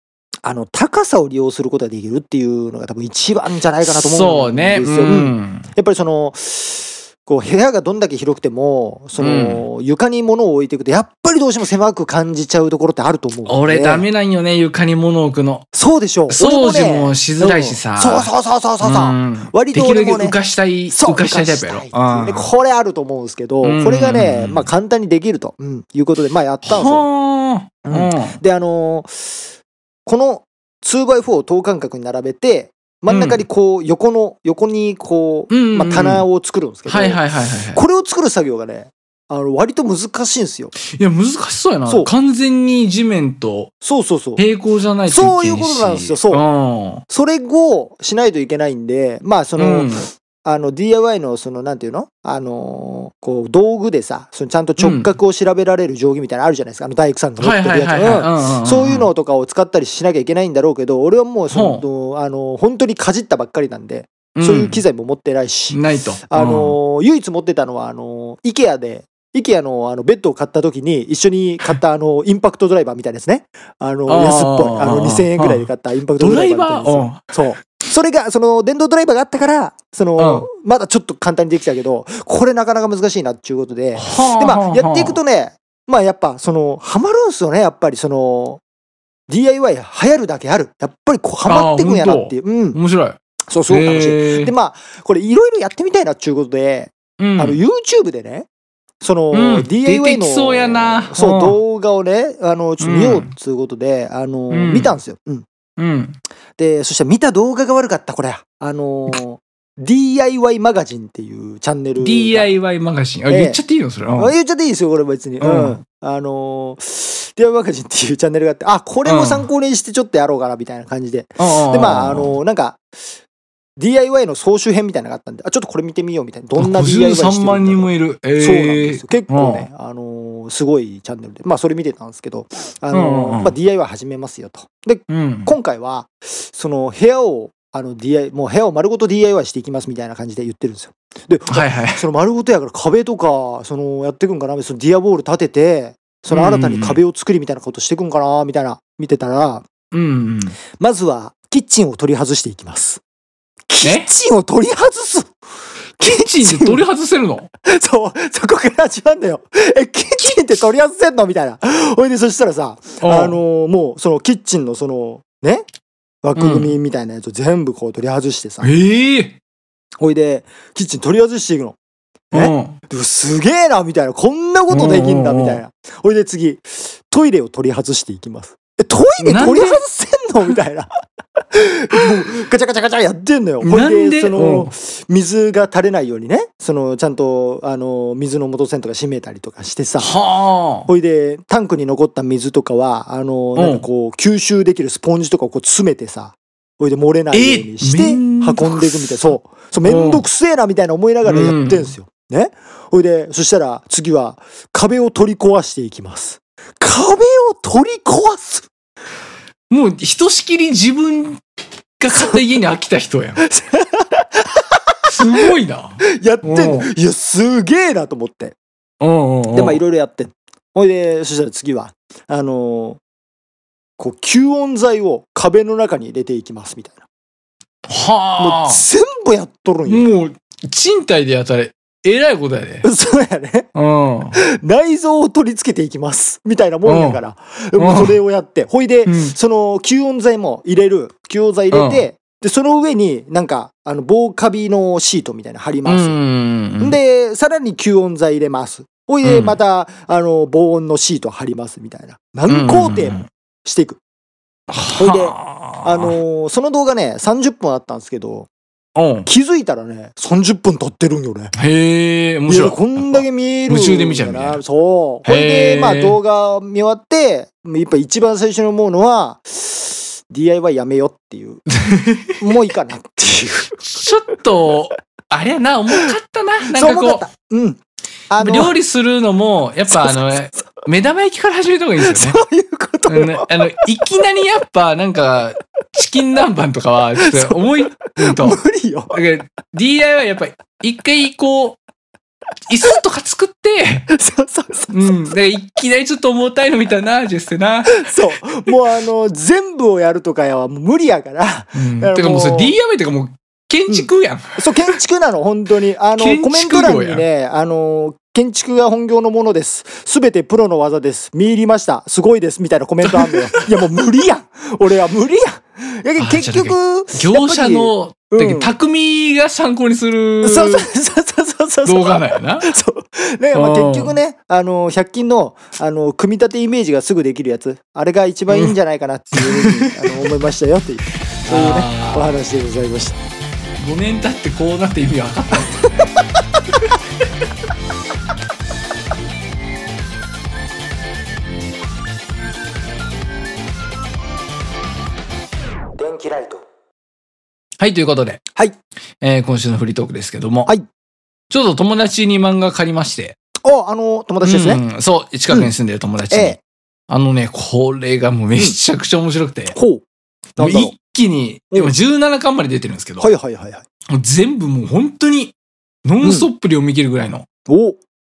あの高さを利用することができるっていうのが多分一番じゃないかなと思そううんでね。すうよ。うんん。やっぱりその、こう部屋がどんだけ広くても、その、床に物を置いていくと、やっぱりどうしても狭く感じちゃうところってあると思う、俺ダ。メなんよね、床に物置くの。そうでしょう。掃除俺ねもしづらいしさ。うんそうそうそうそうそうそう。ん割と俺できもるだねけ浮かしたい、そう浮かしたいタイプやろ浮かしたいっていうねこれあると思うんですけど、うんこれがね、まあ簡単にできると、うんいうことで、まあやったんですよ。はあ。うんで、あのーこの 2x4 を等間隔に並べて、真ん中にこう、横の、横にこう、うんうんうんまあ棚を作るんですけど、はいはいはいはいはい。これを作る作業がね、あの割と難しいんですよ。いや、難しそうやなそう。完全に地面とそうそうそう。平行じゃないとそういうけしことなんですよそううん。それをしないといけないんで、まあその、うんあの DIY のそのなんていうのあのーこう道具でさそのちゃんと直角を調べられる定規みたいなのあるじゃないですか、あの大工さんの乗っはているはいはいやつうはんい。んんんそういうのとかを使ったりしなきゃいけないんだろうけど俺はもうそのあの本当にかじったばっかりなんでそういう機材も持ってないし、うんないと。あのー唯一持ってたのはあのー IKEA で IKEA のあのベッドを買った時に一緒に買ったあのインパクトドライバーみたいなですねあのあー安っぽいああのー2000円ぐらいで買ったインパクトドドラライイバーバみたいなやーつそうそれがその電動ドライバーがあったからそのまだちょっと簡単にできたけどこれなかなか難しいなっていうことでででまあやっていくとねまあやっぱそのハマるんすよねやっぱりその DIY 流行るだけあるやっぱりこうハマってくんやなっていううん面白い。そうすごく楽しいへーでまあこれいろいろやってみたいなっちゅうことで、うんあの YouTube でねその、うん出 DIY てのきそうやなそううん動画をねあのちょっと見ようっつうことで、あのうん見たんですよ、うん、うん。でそしたら見た動画が悪かったこれあ の DIY マガジンっていうチャンネルが DIY マガジン。あ、ええ言っちゃっていいのそれ。うんあ言っちゃっていいですよこれ別に、ううんんあの DIY マガジンっていうチャンネルがあってあこれを参考にしてちょっとやろうかなみたいな感じででまああ、のなんか DIY の総集編みたいなのがあったんであちょっとこれ見てみようみたいなどんな DIY してるんだろう53万人もいる。ええそうなんですよ結構ね、あのーすごいチャンネルでまあそれ見てたんですけど、あうのーんうんうんまあ、DIY 始めますよとでうん。今回はその部屋をあの DIY もう部屋を丸ごと DIY していきますみたいな感じで言ってるんですよで、はいはい。その丸ごとやから壁とかそのやってくんかなそのディアボール立ててその新たに壁を作りみたいなことしてくんかなみたいな見てたらうんうん。まずはキッチンを取り外していきますキえッチンを取り外すキッチンで取り外せるのそう、そこから始まるんだよ。え、キッチンって取り外せんのみたいな。ほいで、そしたらさ、 あの、ーもう、そのキッチンのその、ね枠組みみたいなやつを全部こう取り外してさ、ええほいで、キッチン取り外していくの。えうんですげえな、みたいな。こんなことできんだ、うんうんうんみたいな。ほいで次、トイレを取り外していきます。え、トイレ取り外せんのみたいな。も う、ガチャガチャガチャやってんのよ。ほないんで、でその、うん水が垂れないようにね、その、ちゃんと、あの、水の元栓とか閉めたりとかしてさ、はあ。ほいで、タンクに残った水とかは、あの、んなんかこう、吸収できるスポンジとかをこう詰めてさ、ほいで漏れないようにしえて、運んでいくみたいな。そう。そう、めんどくせえな、みたいな思いながらやってんすよ。ね。ほいで、そしたら、次は、壁を取り壊していきます。壁を取り壊すもう、ひとしきり自分が買った家に飽きた 人やん。すごいな。やってんのういや、すげえなと思って。うんうんうん。で、まあ、いろいろやってんほいで、そしたら次は、あのーこう、吸音材を壁の中に入れていきます、みたいな。もはうあ。全部やっとるんよ。もう、賃貸でやったら、えらいことやで。 そうやね。うん。内臓を取り付けていきます。みたいなもんやから。うんもうそれをやって。ほいで、うんその吸音材も入れる。吸音材入れて、で、その上になんか、あの、防カビのシートみたいなの貼りうます。ん。、で、さらに吸音材入れます。ほいで、うんまた、あの、防音のシート貼りますみたいな。何工程もしていく。ほいでああの、ーその動画ね、30分あったんですけど、うん。気づいたらね、30分経ってるんよね。へえ、面白いい。やこんだけ見える夢中で見ちゃうみたいなそうこれへでーまあ動画見終わってやっぱ一番最初に思うのは DIY やめようっていう もういいかなっていうちょっと、あれやな、重かったな。なんそうか思っこたうんあう、料理するのも、やっぱあの、目玉焼きから始めた方がいいですよね。そういうことうんあの、いきなりやっぱ、なんか、チキン南蛮とかは、ちょっと重い、うんと。無理よだから DIY やっぱ一回こう、椅子とか作って、 そうそうそううん。だからいきなりちょっと重たいのみたいな、ジェステな。そうもうあの全部をやるとかはもう無理やからうん。だからもうてかもうそれ DIY ってかもう建築やん。そう建築なの本当にあの建築コメント欄に業ねあの建築が本業のものです。すべてプロの技です。見入りました。すごいです。みたいなコメントあん のよ。いや、もう無理やん。俺は無理やん。だけどあ結局、業者の、やっぱりだけど匠が参考にするそうそうそうそうそうそう。動画だよな。そう。ね、まあうん結局ね、あの、100均の、あの、組み立てイメージがすぐできるやつ、あれが一番いいんじゃないかなっていうふうに、あの、思いましたよっていう、そういうねあ、ーお話でございました。 5年経ってこうなって意味分かった。電気ライト。はい、ということで。はい。えー今週のフリートークですけども。はいちょっと友達に漫画借りまして。お、あの、友達ですね。うんそう、近くに住んでる友達えに。え。あのね、これがもうめちゃくちゃ面白くて。ほう。なもうんだろ一気に、うん今17巻まで出てるんですけど、う。はいはいはいはい。もう全部もう本当に、ノンストップで読み切るぐらいのお